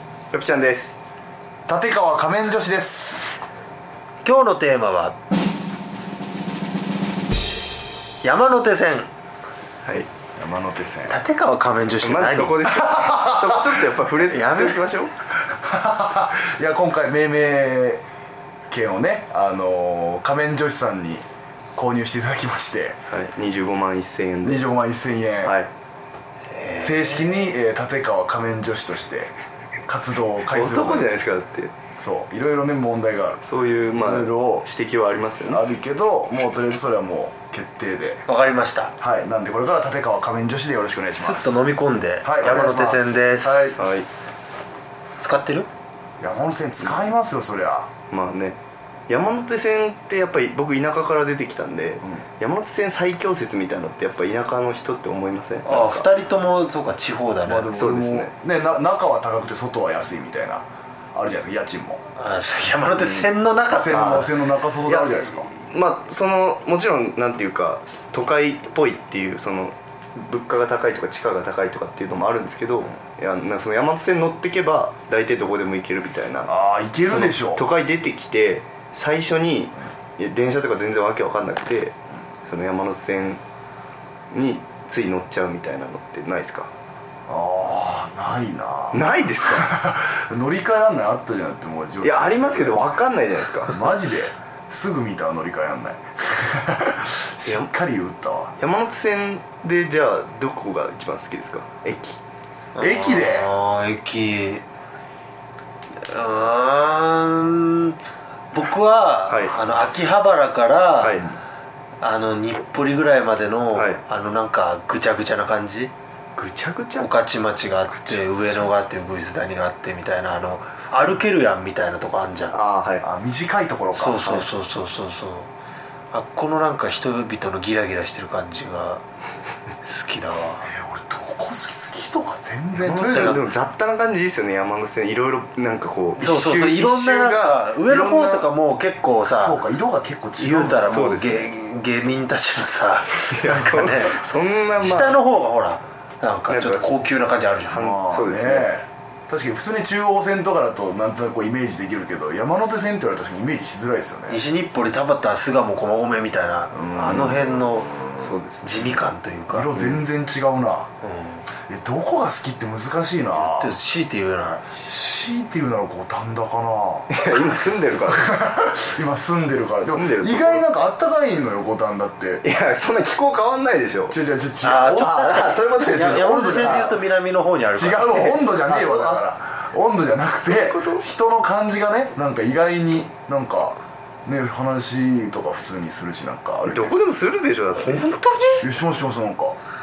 よぴちゃんです立川仮面女子です今日のテーマは山手線はい山手 線立川仮面女子って何、まずそこ ですよそこちょっとやっぱ触れてやめおきましょういや今回命名権をねあのー仮面女子さんに購入していただきましてはい25万1000円で25万1000円、はい正式に、えー立川仮面女子として活動を開始する男じゃないですかだってそういろいろね問題があるそういうまあいろいろ指摘はありますよねあるけどもうとりあえずそれはもう決定でわかりましたはいなんでこれから立川仮面女子でよろしくお願いしスますッと飲み込んで、はい山手線です、お願いしまはい使ってる山手線使いますよそりゃまあね山手線ってやっぱり僕田舎から出てきたんで、山手線最強説みたいなのってやっぱ田舎の人って思いませんああ2人ともそうか地方だね、まあでもそうですね俺もねな中は高くて外は安いみたいなあるじゃないですか家賃もあ山手線の中線かの線の中外であるじゃないですかまあそのもちろんなんていうか都会っぽいっていうその物価が高いとか地価が高いとかっていうのもあるんですけど、いやなんかその山手線乗ってけば大体どこでも行けるみたいなああ行けるでしょ都会出てきて最初にいや電車とか全然わけわかんなくてその山手線につい乗っちゃうみたいなのってないですかああない なないですか乗り換えらんないあったじゃんってもう いやありますけどわかんないじゃないですかマジですぐ見たわ乗り換えらんないしっかり打ったわ山手線でじゃあどこが一番好きですか駅駅でああ駅うーん僕は、はいあの秋葉原から、はいあの日暮里ぐらいまでの、はいあのなんかぐちゃぐちゃな感じぐちゃぐちゃ御徒町があって上野があって鶯谷があってみたいなあの歩けるやんみたいなとこあんじゃんああはいあ短いところかそうそうそうそうそうそうあっこのなんか人々のギラギラしてる感じが好きだわえー俺どこ好き好きとか全然山とり手あえ線ずでも雑多な感じですよね山手線いろいろなんかこうそうそうそう一周いろんななんか一周が上の方とかもう結構さそうか色が結構違う言うたらもそううです芸芸民たちのさいやなんかねそそんなまあ下の方がほらなんかちょっとなんか高級な感じあるじゃんまあ、そうですね確かに普通に中央線とかだとなんとなくこうイメージできるけど山手線って言われたら確かにイメージしづらいですよね西日暮里田端菅も駒込みたいなあの辺のそうですね地味感というか色全然違うな、えどこが好きって難しいなで強いて言うなら C っていうなら五反田か ないや今住んでるから 今住んでるからでも住んでるとこ意外なんかあったかいのよ五反田っていやそんな気候変わんないでしょ違う違う違う違うあーちょっとああそういうことですいやよ山手線で言うと南の方にあるか違らう温度じゃねえあそようだから温度じゃなくて人の感じがねなんか意外になんかね話とか普通にするしなんかあれどこでもするでしょだって本当によしもしもしなんか